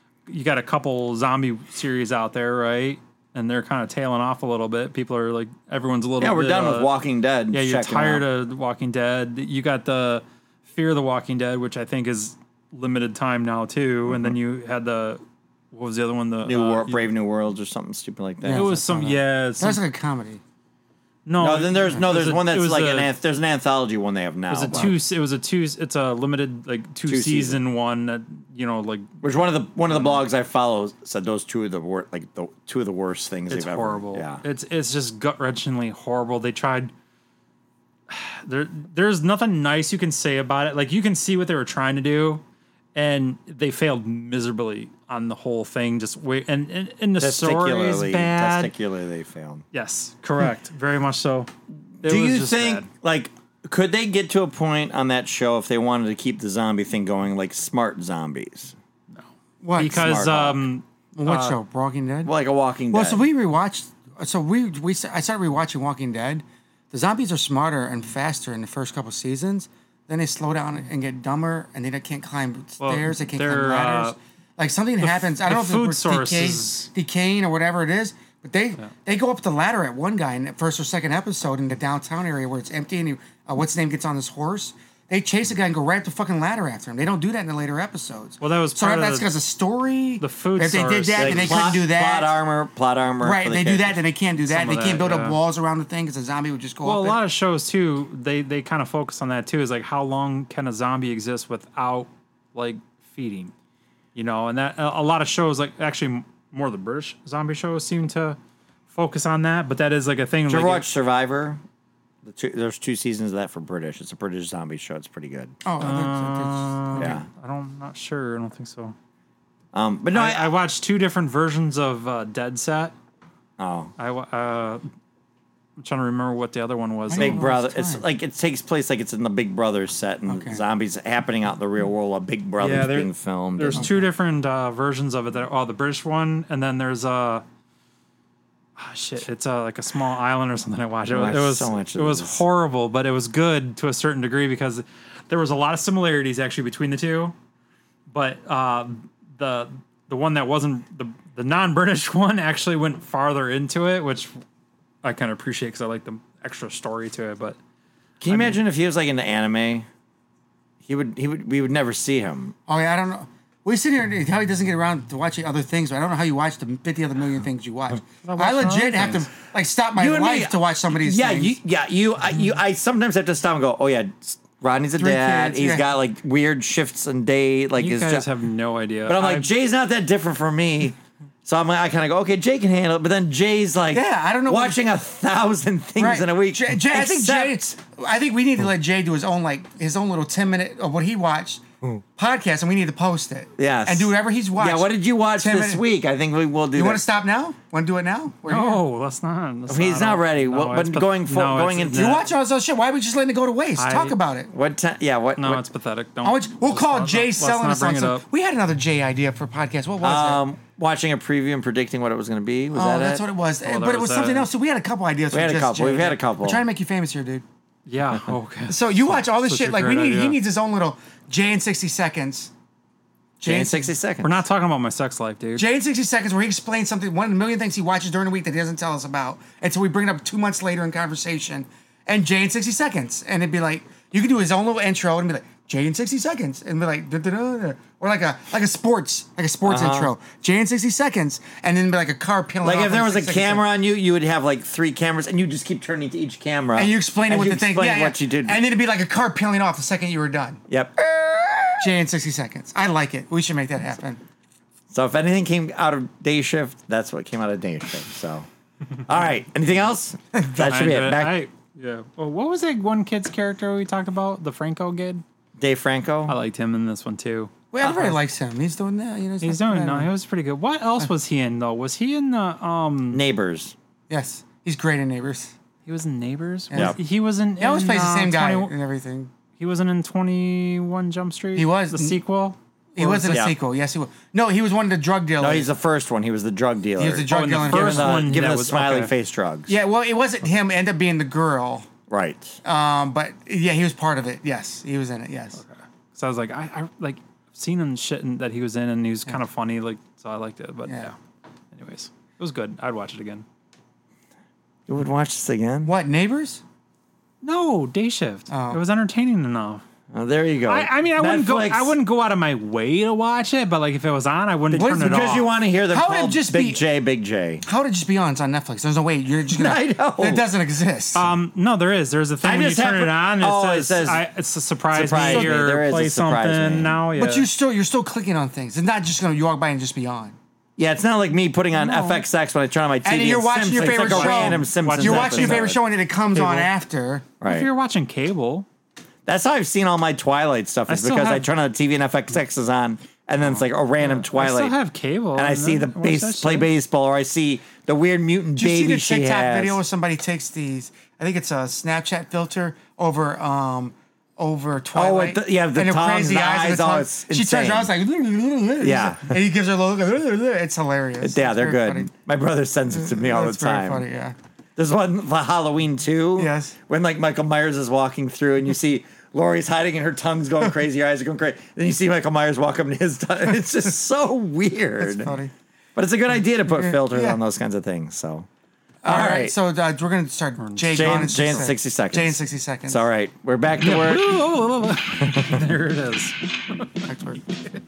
you got a couple zombie series out there, right? And they're kind of tailing off a little bit. People are like everyone's a little. Yeah, we're bit, done uh, with Walking Dead. Yeah, you're Check 'em out. tired of Walking Dead. You got the Fear of the Walking Dead, which I think is limited time now too. And then you had the what was the other one? The Mm-hmm. New uh, World, Brave New Worlds, or something stupid like that. It was some yeah. Some, that's like a comedy. no, no, then there's no, it was there's a- one it that's was like a- an anth- there's an anthology one they have now. uh, It was a about- two. It was a two. It's a limited like two, Two season, season. one that you know like Which one of the one of the Mm-hmm. blogs I follow said those two are the wor- like the two of the worst things it's they've ever. horrible. Yeah, It's it's just gut wrenchingly horrible. They tried. There there's nothing nice you can say about it. Like you can see what they were trying to do, and they failed miserably on the whole thing. Just wait, and and, and the story is testicularly bad. testicularly failed. yes, correct. Very much so. It Do was you just think bad. like could they get to a point on that show if they wanted to keep the zombie thing going, like smart zombies, What? because Smart Hawk. um what show? Walking Dead. like a Walking Dead? Well, so we rewatched. So we we s- I started rewatching Walking Dead. The zombies are smarter and faster in the first couple seasons. Then they slow down and get dumber, and they don't- can't climb stairs. They can't they're, climb ladders. uh, like something happens. I the don't know if food it's source decay- is- decaying or whatever it is. But they they go up the ladder at one guy in the first or second episode in the downtown area where it's empty, and he, uh, what's his name gets on his horse. They chase a guy and go right up the fucking ladder after him. They don't do that in the later episodes. Well, that was so part of that's the- because story. the food If they did source, that like and they plot, couldn't do that, Plot armor, plot armor. Right, for the they do that, characters. then they can't do that. Some They of can't that, build yeah. up walls around the thing because a zombie would just go Well, up. a it. lot of shows too. They they kind of focus on that too. Is like how long can a zombie exist without like feeding? You know, and that a, a lot of shows like actually m- more of the British zombie shows seem to focus on that. But that is like a thing. Did you like, ever watch Survivor? The two, there's two seasons of that for British. It's a British zombie show. It's pretty good. oh, that's- Oh. that's- Yeah. I don't, I'm not sure. I don't think so. Um, but no, I, I, I watched two different versions of uh, Dead Set. oh, I wa- uh, I'm trying to remember what the other one was. Big Oh, Brother. it's It's time. like it takes place like it's in the Big Brother set, and Okay. zombies happening out in the real world. A Big Brother's Yeah, there- being filmed. There's two different uh, versions of it. That oh, the British one, and then there's uh, ah, shit. It's uh, like a small island or something. I watched. It, was- it watched was Oh, so much it of was this. horrible, but it was good to a certain degree because there was a lot of similarities actually between the two. But uh, the the one that wasn't the the non-British one actually went farther into it, which I kind of appreciate because I like the extra story to it. But Can you imagine if he was like in the anime? He would. He would. We would never see him. oh yeah, I don't know. We sit here and how he doesn't get around to watching other things, but I don't know how you watch the fifty other million things you watch. I, legit have to like stop my You and me- life to watch somebody's. Yeah. things. You. Yeah. You. I, you. I sometimes have to stop and go. Oh yeah. Rodney's a Three dad. kids, He's yeah. got like weird shifts and day. Like you his guys jo- have no idea. But I'm like, I- Jay's not that different from me. So I'm like, I kind of go, okay, Jay can handle it. But then Jay's like, Yeah, I don't know what- watching a thousand things Right. in a week. Jay, Jay, I think Jay, Except- I think we need to let Jay do his own like his own little ten minute of what he watched Hmm. podcast, and we need to post it. Yes. and do whatever he's watched. Yeah, what did you watch Ten this minute- week? I think we will do. You that. want to stop now? Want to do it now? We're here. No, let's not. let's He's not ready. Well, but it's pa- going for- no, going it's- into- You no, watch all this other shit. Why are we just letting it go to waste? I- Talk about it. What time? Yeah. What? No, what- it's pathetic. Don't. How much? We'll let's call not- Jay let's selling not us bring on it some. up. We had another Jay idea for a podcast. What was it? um, watching a preview and predicting what it was going to be. Was Oh, that that's it? what it was. Oh, but that it was was something that. else. So we had a couple ideas. We for had a just couple. Jay. We've had a couple. We're trying to make you famous here, dude. Yeah. Okay. So you watch all this Such shit. a Like we great need. He idea. needs his own little Jay in sixty seconds. Jay in sixty seconds. We're not talking about my sex life, dude. Jay in sixty seconds, where he explains something, one of the million things he watches during the week that he doesn't tell us about, and so we bring it up two months later in conversation. And Jay in sixty seconds, and it'd be like you could do his own little intro and be like Jay in sixty seconds, and be like da, da, da, da. or like a like a sports like a sports intro, Jay in sixty seconds, and then be like a car peeling. Uh-huh. Like off if there in was a 60 camera seconds. on you, you would have like three cameras, and you just keep turning to each camera, and you explain it with you the thing, explain yeah, yeah. what you did. and then it'd be like a car peeling off the second you were done. yep. Jay in sixty seconds, I like it. We should make that happen. So if anything came out of day shift, that's what came out of day shift. So, all right. Anything else? That I should be did- it. Back I- yeah. Well, what was that one kid's character we talked about? The Franco kid. Dave Franco. I Um, liked him in this one too. Well, everybody likes him. He's doing that. You know, He's not doing. bad. No, he was pretty good. What else was he in though? Was he in the? Um, Neighbors. Yes, he's great in Neighbors. he was in Neighbors. Was- Yeah. He was in. He always in, plays the uh, same guy 21 and everything. he wasn't in Twenty One Jump Street. He was. the sequel. He wasn't Yeah. a sequel. Yes, he was. No, he was one of the drug dealers. No, Oh, he's the first one. He was the drug dealer. He was the drug in the dealer. first Uh, one giving that us was- smiley okay. face drugs. yeah, well, it wasn't him. It ended up being the girl. Right. Um, but yeah, he was part of it. Yes, he was in it. Yes. So I was like, I, I like seen him shit in- that he was in, and he was kind of funny. Like, so I liked it. But yeah. Yeah. anyways, it was good. I'd watch it again. you would watch this again? What neighbors? No day shift. It was entertaining enough. Oh, there you go. Oh. I, I mean, I wouldn't go. Netflix. I wouldn't go out of my way to watch it, but like if it was on, I wouldn't It's turn it because off. you want to hear the How would it called just Big be- J, Big J. How did it just be on? It's on Netflix. There's no way you're just gonna. I know. Uh, It doesn't exist. um, no, there is. There's a thing I when you just turn happen- it on. It Oh, says, it says, I, "It's a surprise, surprise me" me. or There is a play surprise something me. now. Yeah. But you still you're still clicking on things. It's not just gonna you walk by and just be on. Yeah, it's not like me putting on FXX when I turn on my TV. And you're watching your Simpsons. It's favorite like a show. random Simpsons. You're watching your favorite episode. show and then it comes on after. if Right. you're watching cable, That's how I've seen all my Twilight stuff I is still because I have- turn on the TV and FXX is on, and then it's like a random I Twilight. still have cable, and I see the then watch that base play shit. baseball, or I see the weird mutant Do you baby see the she TikTok has. video where somebody takes these? I think it's a Snapchat filter over um over Twilight. Oh, the- yeah, the and her tongue, crazy the eyes, and eyes, the oh, tongue. it's she turns around, it's like Yeah. and he gives her a look. It's hilarious. yeah, It's they're very good. funny. My brother sends it to me all That's the very time. funny, yeah. There's one for Halloween too. Yes. When like Michael Myers is walking through and you see Laurie's hiding and her tongue's going crazy, her eyes are going crazy. Then you see Michael Myers walk up and his tongue. It's just so weird. It's funny. But it's a good idea to put filters Yeah. on those kinds of things. So All right. right. so uh, we're gonna start Jay, Jane, Gone in Jane, 60 seconds. Jane, sixty seconds. it's all right. We're back to work. there it is. Back to work.